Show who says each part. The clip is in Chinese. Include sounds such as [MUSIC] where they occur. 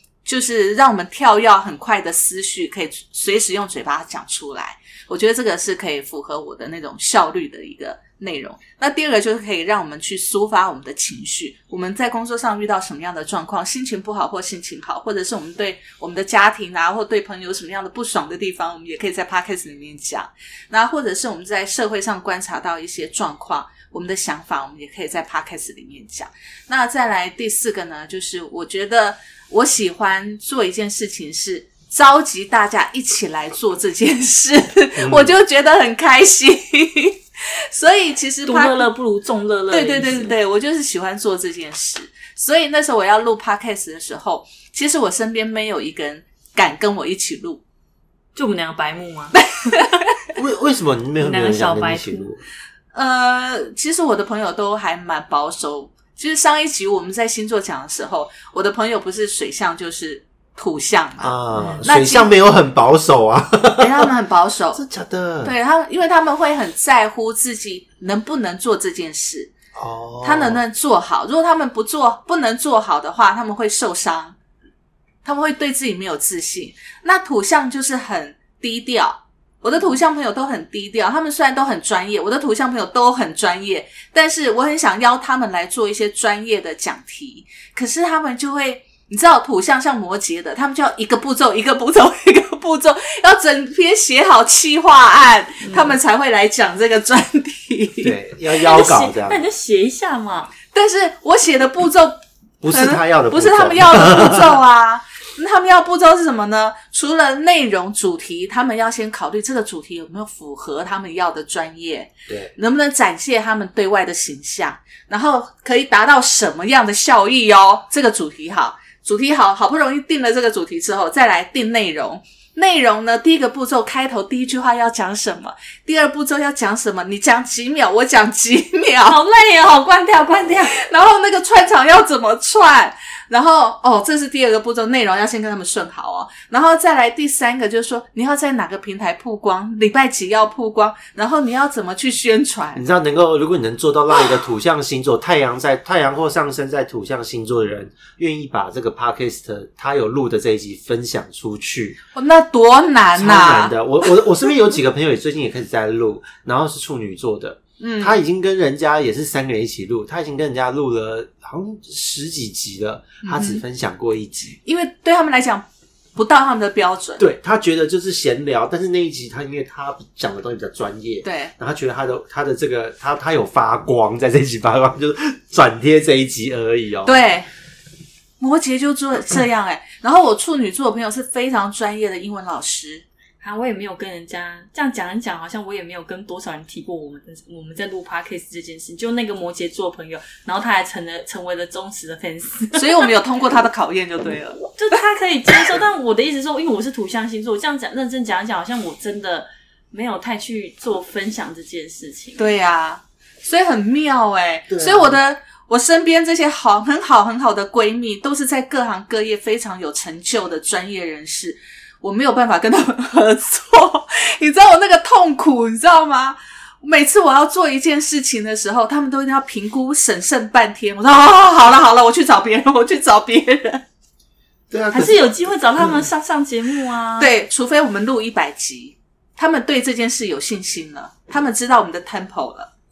Speaker 1: 就是让我们跳跃很快的思绪，可以随时用嘴巴讲出来。我觉得这个是可以符合我的那种效率的一个内容。那第二个就是可以让我们去抒发我们的情绪，我们在工作上遇到什么样的状况，心情不好或心情好，或者是我们对我们的家庭啊，或对朋友有什么样的不爽的地方，我们也可以在 podcast 里面讲。那或者是我们在社会上观察到一些状况，我们的想法，我们也可以在 podcast 里面讲。那再来第四个呢，就是我觉得我喜欢做一件事情是。召集大家一起来做这件事，我就觉得很开心。 [LAUGHS] 所以其实
Speaker 2: 独
Speaker 1: pod-
Speaker 2: 乐乐不如众乐乐。
Speaker 1: 对对对对，对，我就是喜欢做这件事。所以那时候我要录 podcast 的时候，其实我身边没有一个人敢跟我一起录，
Speaker 2: 就我们两个白目啊吗？
Speaker 3: 为为什么你没有没
Speaker 2: 两
Speaker 3: 有
Speaker 2: 个
Speaker 3: 人想
Speaker 2: 小
Speaker 3: 跟你
Speaker 2: 白
Speaker 3: 一起录？
Speaker 1: 呃，其实我的朋友都还蛮保守。就是上一集我们在星座讲的时候，我的朋友不是水象就是土象嘛，
Speaker 3: 啊，
Speaker 1: 那哦
Speaker 3: 水象没有很保守啊，
Speaker 1: 对他们很保守，
Speaker 3: [LAUGHS] 真假的？，
Speaker 1: 对他们，因为他们会很在乎自己能不能做这件事，
Speaker 3: 哦，
Speaker 1: 他能不能做好。如果他们不做，不能做好的话，他们会受伤，他们会对自己没有自信。那土象就是很低调。我的土象朋友都很低调，他们虽然都很专业，我的土象朋友都很专业，但是我很想邀他们来做一些专业的讲题，可是他们就会你知道土象像摩羯的，他们就要一个步骤一个步骤一个步骤，要整篇写好企划案，他们才会来讲这个专题。，
Speaker 3: 嗯对，要邀稿这样
Speaker 2: 那，你就写一下嘛。
Speaker 1: 但是我写的步骤
Speaker 3: 不是他要的步
Speaker 1: 嗯不
Speaker 3: 骤，
Speaker 1: 是他们要的步骤
Speaker 3: [LAUGHS]
Speaker 1: 啊。那他们要步骤是什么呢？除了内容主题，他们要先考虑这个主题有没有符合他们要的专业，
Speaker 3: 对，
Speaker 1: 能不能展现他们对外的形象，然后可以达到什么样的效益哦。这个主题好，主题好好不容易定了这个主题之后，再来定内容。内容呢，第一个步骤开头第一句话要讲什么，第二步骤要讲什么，你讲几秒，我讲几秒，
Speaker 2: 好累哦，关掉关掉。
Speaker 1: 然后那个串场要怎么串，然后哦，这是第二个步骤，内容要先跟他们顺好哦，然后再来第三个就是说你要在哪个平台曝光，礼拜几要曝光，然后你要怎么去宣传
Speaker 3: 你，知道能够，如果你能做到让一个土象星座太阳在太阳或上升在土象星座的人，愿意把这个 podcast 他有录的这一集分享出去，
Speaker 1: 哦那多难
Speaker 3: 嗯超
Speaker 1: 呐、
Speaker 3: 难的。我我我身边有几个朋友也最近也开始在录，然后是处女座的，
Speaker 1: 嗯，
Speaker 3: 他已经跟人家也是三个人一起录，他已经跟人家录了好像十几集了，他
Speaker 2: 嗯
Speaker 3: 只分享过一集。
Speaker 1: 因为对他们来讲不到他们的标准，
Speaker 3: 对他觉得就是闲聊，但是那一集他因为他讲的东西比较专业，
Speaker 1: 对
Speaker 3: 然后他觉得他的他的这个他他有发光，在这一集发光，就是转贴这一集而已哦。，
Speaker 1: 对。摩羯就做这样哎、然后我处女座的朋友是非常专业的英文老师，
Speaker 2: 啊，我也没有跟人家这样讲一讲，好像我也没有跟多少人提过我们我们在录 podcast 这件事。就那个摩羯座朋友，然后他还成了成为了忠实的粉丝， [LAUGHS]
Speaker 1: 所以我们有通过他的考验就对了。
Speaker 2: 就他可以接受。但我的意思说，因为我是土象星座，我这样讲认真讲一讲，好像我真的没有太去做分享这件事情。
Speaker 1: 对呀、所以很妙哎、
Speaker 3: 对啊
Speaker 1: 所以我的我身边这些好很好很好的闺蜜，都是在各行各业非常有成就的专业人士，我没有办法跟他们合作，你知道我那个痛苦，你知道吗？每次我要做一件事情的时候，他们都一定要评估审慎半天。我说：“哦，好了好了，我去找别人，我去找别人。
Speaker 3: 对啊，
Speaker 2: 还是有机会找他们上上节目啊。”
Speaker 1: 对，除非我们录一百集，他们对这件事有信心了，他们知道我们的 tempo 了。